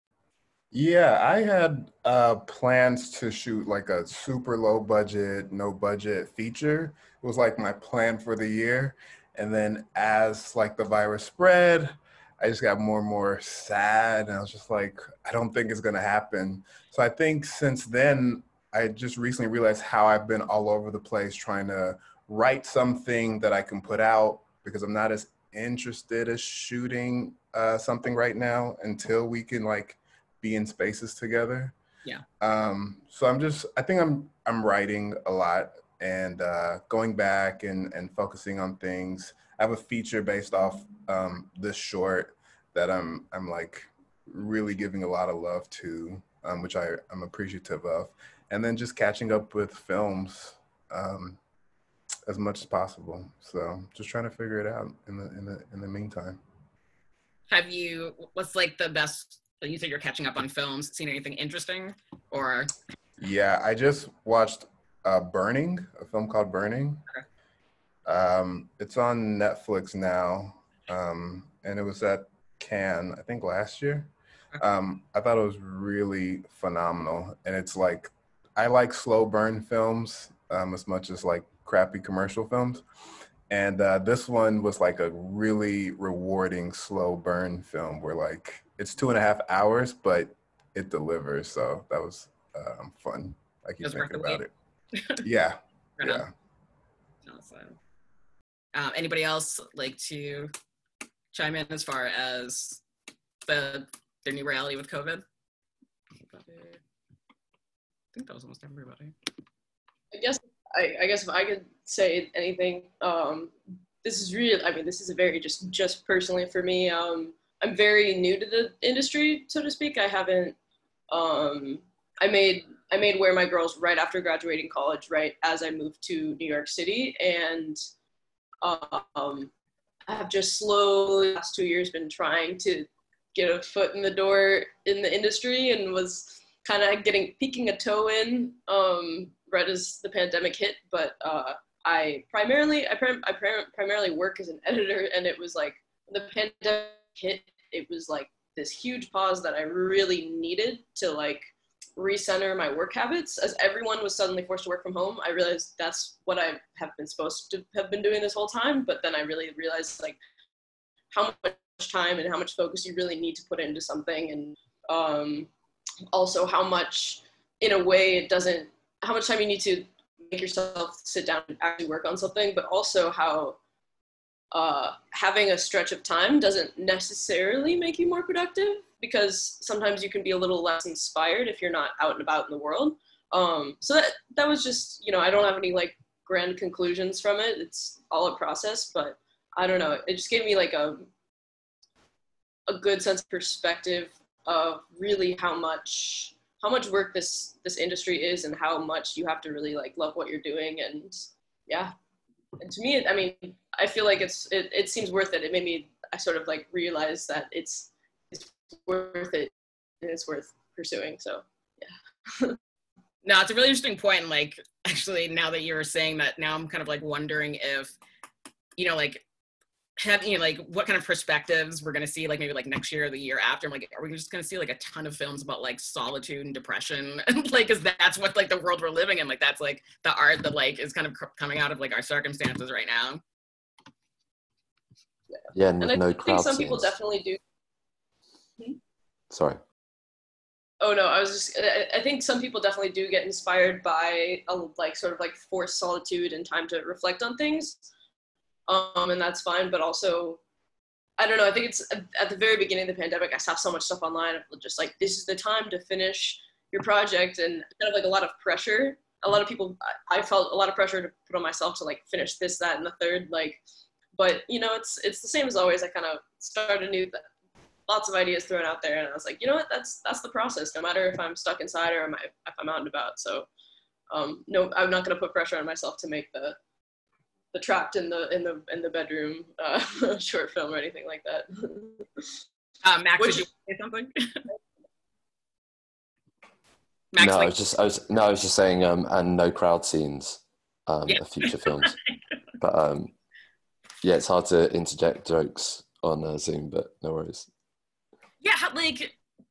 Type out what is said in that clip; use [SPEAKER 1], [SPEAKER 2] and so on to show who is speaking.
[SPEAKER 1] Yeah, I had uh, plans to shoot like a super low budget, no budget feature. It was like my plan for the year. And then as like the virus spread, I just got more and more sad. And I was just like, I don't think it's going to happen. So I think since then, I just recently realized how I've been all over the place trying to write something that I can put out because I'm not as interested as shooting uh, something right now until we can like be in spaces together.
[SPEAKER 2] Yeah.
[SPEAKER 1] Um, so I'm just, I think I'm, I'm writing a lot and uh, going back and, and focusing on things. I have a feature based off um, this short that I'm, I'm like really giving a lot of love to, um, which I, I'm appreciative of. And then just catching up with films um, as much as possible. So just trying to figure it out in the, in the, in the meantime.
[SPEAKER 2] Have you, what's like the best you said you're catching up on films. Seen anything interesting, or?
[SPEAKER 1] Yeah, I just watched uh, Burning, a film called Burning. Okay. Um, it's on Netflix now, um, and it was at Cannes, I think last year. Um, I thought it was really phenomenal, and it's like I like slow burn films um, as much as like crappy commercial films. And uh, this one was like a really rewarding slow burn film where like it's two and a half hours, but it delivers. So that was um, fun. I keep thinking about it. yeah. yeah.
[SPEAKER 2] Awesome. Um, anybody else like to chime in as far as the the new reality with COVID? I think that was almost everybody.
[SPEAKER 3] I guess I, I guess if I could say anything, um, this is real. I mean, this is a very just just personally for me. Um, I'm very new to the industry, so to speak. I haven't. Um, I made I made Where My Girls right after graduating college, right as I moved to New York City, and um, I've just slowly last two years been trying to get a foot in the door in the industry, and was kind of getting peeking a toe in um, right as the pandemic hit. But uh, I primarily I, prim- I prim- primarily work as an editor, and it was like the pandemic hit it was like this huge pause that I really needed to like recenter my work habits. As everyone was suddenly forced to work from home, I realized that's what I have been supposed to have been doing this whole time. But then I really realized like how much time and how much focus you really need to put into something, and um, also how much, in a way, it doesn't. How much time you need to make yourself sit down and actually work on something, but also how uh, having a stretch of time doesn't necessarily make you more productive because sometimes you can be a little less inspired if you're not out and about in the world. Um, so that that was just you know I don't have any like grand conclusions from it. It's all a process, but I don't know. It just gave me like a a good sense of perspective of really how much how much work this this industry is and how much you have to really like love what you're doing and yeah and to me i mean i feel like it's it, it seems worth it it made me i sort of like realize that it's it's worth it and it's worth pursuing so yeah.
[SPEAKER 2] No it's a really interesting point like actually now that you were saying that now i'm kind of like wondering if you know like have you know like what kind of perspectives we're going to see like maybe like next year or the year after I'm like are we just going to see like a ton of films about like solitude and depression? Like is that's what like the world we're living in like that's like the art that like is kind of coming out of like our circumstances right now.
[SPEAKER 4] Yeah, and, and
[SPEAKER 3] I
[SPEAKER 4] no
[SPEAKER 3] think
[SPEAKER 4] crowd
[SPEAKER 3] some people definitely do Hmm?
[SPEAKER 4] sorry
[SPEAKER 3] Oh no, I was just. I- I think some people definitely do get inspired by a like sort of like forced solitude and time to reflect on things, um, and that's fine. But also, I don't know. I think it's at the very beginning of the pandemic. I saw so much stuff online of just like this is the time to finish your project, and kind of like a lot of pressure. A lot of people. I felt a lot of pressure to put on myself to like finish this, that, and the third. Like, but you know, it's it's the same as always. I kind of start a new lots of ideas thrown out there and i was like you know what that's that's the process no matter if i'm stuck inside or am I, if i'm out and about so um, no i'm not going to put pressure on myself to make the the trapped in the in the in the bedroom uh, short film or anything like that
[SPEAKER 2] uh, max
[SPEAKER 3] Which-
[SPEAKER 2] did you say something max
[SPEAKER 4] no, I was just, I was, no, I was just saying, um, and no crowd scenes um,
[SPEAKER 2] Yeah.
[SPEAKER 4] of future films. But um, yeah, it's hard to interject jokes on uh, Zoom, but no worries.
[SPEAKER 2] Yeah like